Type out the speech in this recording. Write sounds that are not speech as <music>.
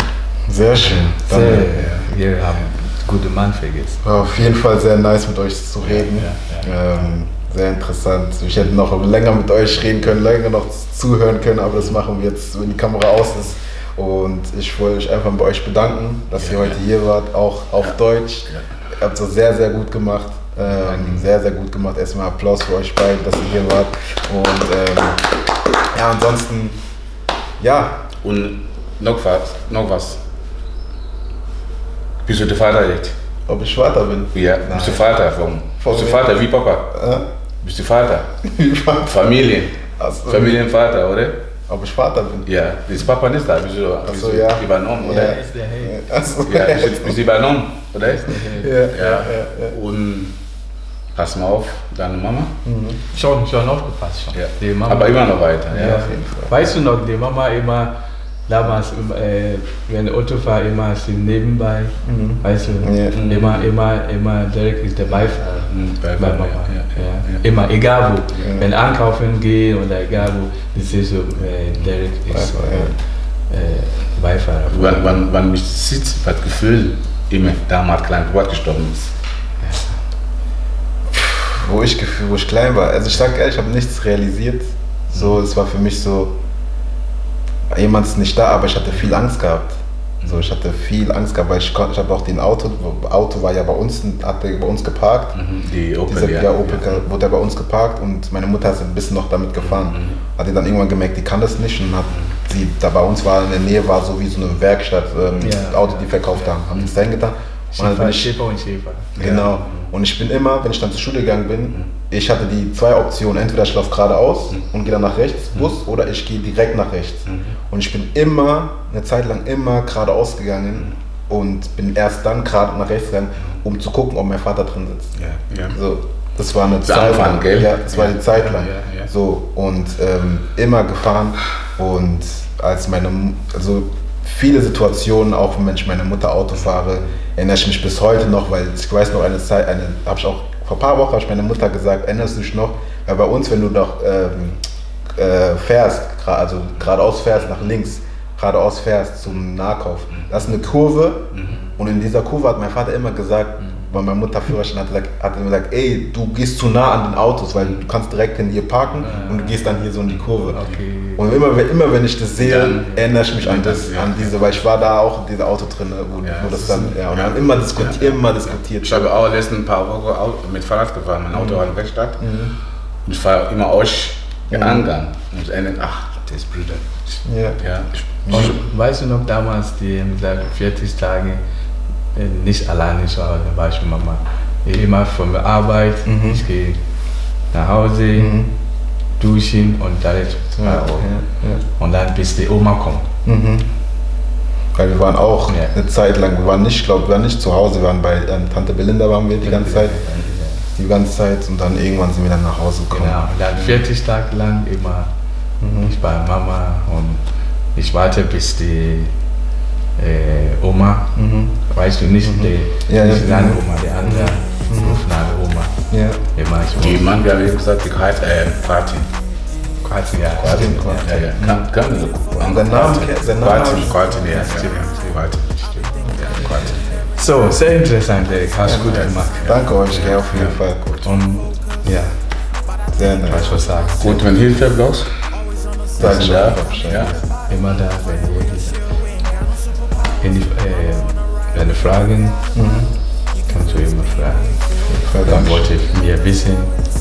Sehr schön. Sehr, ja. Wir haben gute Mann vergessen. War auf jeden Fall sehr nice mit euch zu reden. Ja, ja, ähm, sehr interessant. Ich hätte noch länger mit euch reden können, länger noch zuhören können, aber das machen wir jetzt, wenn die Kamera aus ist. Und ich wollte euch einfach bei euch bedanken, dass ja, ihr heute ja. hier wart, auch auf ja. Deutsch. Ihr habt es sehr, sehr gut gemacht. Ähm, sehr, sehr gut gemacht. Erstmal Applaus für euch beide, dass ihr hier wart. Und ähm, ja, ansonsten, ja. Und noch was, noch was. Bist du der Vater jetzt? Ob ich Vater bin? Ja, Nein. bist du Vater vom, vom bist du Vater wie Papa? Äh? Bist du Vater? <laughs> Familie. So. Familienvater, oder? Ob ich Vater bin? Ja, ist Papa nicht da, bist du, bist so, ja. übernommen, oder? Ja, ist der Hey. Achso, ja, bist, bist du übernommen, oder? Ja, ja, ja. ja, Und pass mal auf, deine Mama? Mhm. Schon, schon aufgepasst. Schon. Ja. Die Mama, Aber immer noch weiter. Ja, auf jeden Fall. Weißt du noch, die Mama immer damals, äh, wenn Autofahrer immer sind nebenbei, mhm. weißt du, ja. immer, immer, immer Derek ist der Beifahrer. Mhm. Bei Mama. Ja, ja, immer, egal wo. Wenn einkaufen gehen oder egal wo, das ist so, äh, Derek ist äh, Beifahrer. Wann, wann, wann mich sieht, was Gefühl immer damals klein Wort gestorben ist. Wo ich, wo ich klein war, also ich sag ehrlich, ich habe nichts realisiert. So, es war für mich so, jemand ist nicht da, aber ich hatte viel Angst gehabt. So, ich hatte viel Angst gehabt, weil ich, ich habe auch den Auto, Auto war ja bei uns, hat bei uns geparkt. Mhm, die Opel, Diese, ja, ja, Opel ja. wurde bei uns geparkt und meine Mutter ist ein bisschen noch damit gefahren. Mhm. Hat die dann irgendwann gemerkt, die kann das nicht und hat sie, da bei uns war in der Nähe, war so wie so eine Werkstatt, ähm, ja, Auto, die verkauft haben, haben die das dahin getan. Schäfer, ich, Schäfer und Schäfer. Genau. Und ich bin immer, wenn ich dann zur Schule gegangen bin, mhm. Ich hatte die zwei Optionen. Entweder ich laufe geradeaus mhm. und gehe dann nach rechts, mhm. Bus, oder ich gehe direkt nach rechts. Mhm. Und ich bin immer, eine Zeit lang immer geradeaus gegangen mhm. und bin erst dann gerade nach rechts gegangen, um zu gucken, ob mein Vater drin sitzt. Ja, ja. So, das war eine das Zeit lang. Gell? Ja, das war die Zeit lang. Ja, so, und ähm, immer gefahren. Und als meine, also viele Situationen, auch wenn ich meine Mutter Auto fahre, erinnere ich mich bis heute noch, weil ich weiß noch eine Zeit, eine, habe ich auch vor ein paar Wochen habe ich meine Mutter gesagt, erinnerst du dich noch, weil bei uns, wenn du doch ähm, äh, fährst, also geradeaus fährst nach links, geradeaus fährst zum Nahkauf, das ist eine Kurve. Mhm. und in dieser Kurve hat mein Vater immer gesagt, mhm weil meine Mutter Führerschein hat, hat immer gesagt, ey, du gehst zu nah an den Autos, weil du kannst direkt in hier parken und du gehst dann hier so in die Kurve. Okay. Und immer, immer wenn ich das sehe, dann, erinnere ich mich an, das, ja, an diese, weil ich war da auch in diesem Auto drin, wo, ja, wo das dann, ja, und haben immer diskutiert, immer diskutiert. Ich habe auch letzten ein paar Wochen mit Fahrrad gefahren, mein Auto mhm. war in Werkstatt mhm. und ich fahre immer euch mhm. Angang und endet, ach, das ist Brüder. Ja. ja. Und weißt du noch damals, die 40 Tage, nicht alleine zu Hause, Beispiel Mama. Immer von der Arbeit, mhm. ich gehe nach Hause, mhm. duschen und ja, ja, ja. Und dann bis die Oma kommt. Mhm. Weil wir waren auch ja. eine Zeit lang, wir waren nicht, glaube wir waren nicht zu Hause, wir waren bei ähm, Tante Belinda waren wir die ganze Zeit. Die ganze Zeit und dann irgendwann sind wir dann nach Hause gekommen. Genau, und dann 40 Tage lang immer mhm. ich bei Mama und ich warte bis die äh, Oma, mhm. weißt du nicht, mhm. die, ja, nicht ja, deine Oma, die andere mhm. Aufnahme Oma. Ja. Immer so. Die Mann, wir haben gesagt, die Kart, äh, Quartin. Quartin, ja. Quartin, Quartin. Ja, ja. Kann, kann man so. Sein Name, sein Name. Quartin, Quartin, ja. Quartin. Quartin. So, sehr interessant, Derek. Hast ja, gut gemacht. Danke euch, ja, auf jeden Fall. Gut. Und ja, sehr nice. Was was sagen. Und wenn Hilfe brauchst, dann da. Ja. Immer da, wenn ihr wenn, die, äh, wenn du Fragen, mhm. kannst du immer fragen. Dann wollte ich mehr wissen,